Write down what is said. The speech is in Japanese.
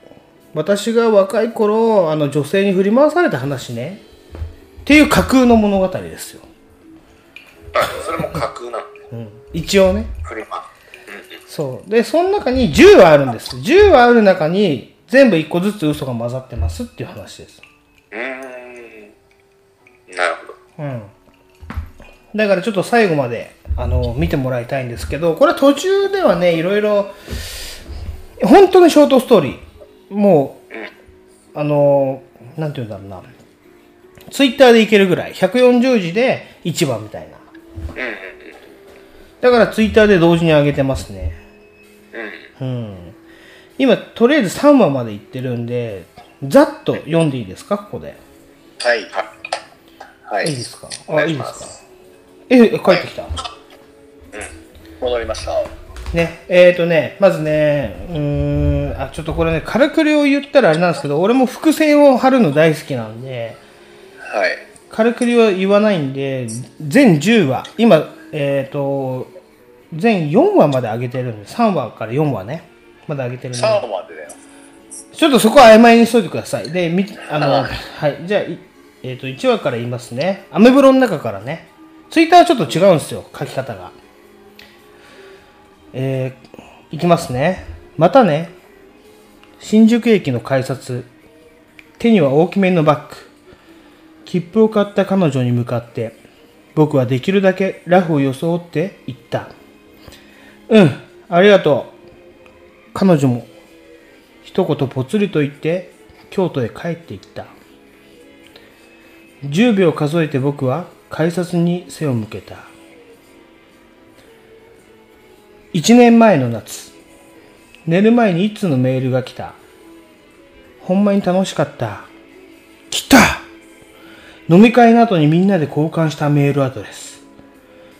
私が若い頃あの女性に振り回された話ね。っていう架空の物語ですよ。あそれも架空な。の一応ね。車そう。でその中に10はあるんです。10はある中に全部1個ずつ嘘が混ざってますっていう話です。うーん。なるほど。うん。だからちょっと最後まであの見てもらいたいんですけどこれ途中ではねいろいろ本当にショートストーリーもうあのなんていうんだろうな。ツイッターでいけるぐらい。140字で1話みたいな。だからツイッターで同時に上げてますね。うん今とりあえず3話までいってるんでざっと読んでいいですか？ここで。はい。はい。い。いですか？あいいですか？ええ帰ってきた？戻りました。ね、えーとね、まずね、うーん、あ、ちょっとこれね、からくりを言ったらあれなんですけど、俺も伏線を張るの大好きなんで、はい。からくりは言わないんで、全10話、今、えーと、全4話まで上げてるんで、3話から4話ね、まだ上げてるんで、3までだよ。ちょっとそこは曖昧にしといてください。で、み、あの、あはい、じゃあ、いえっ、と、1話から言いますね。アメブロの中からね。ツイッターはちょっと違うんですよ、書き方が。えー、いきますね。またね。新宿駅の改札。手には大きめのバッグ。切符を買った彼女に向かって、僕はできるだけラフを装って言った。うん、ありがとう。彼女も一言ぽつりと言って京都へ帰っていった。10秒数えて僕は改札に背を向けた。1年前の夏寝る前に一通のメールが来た。ほんまに楽しかった。来た!飲み会の後にみんなで交換したメールアドレス。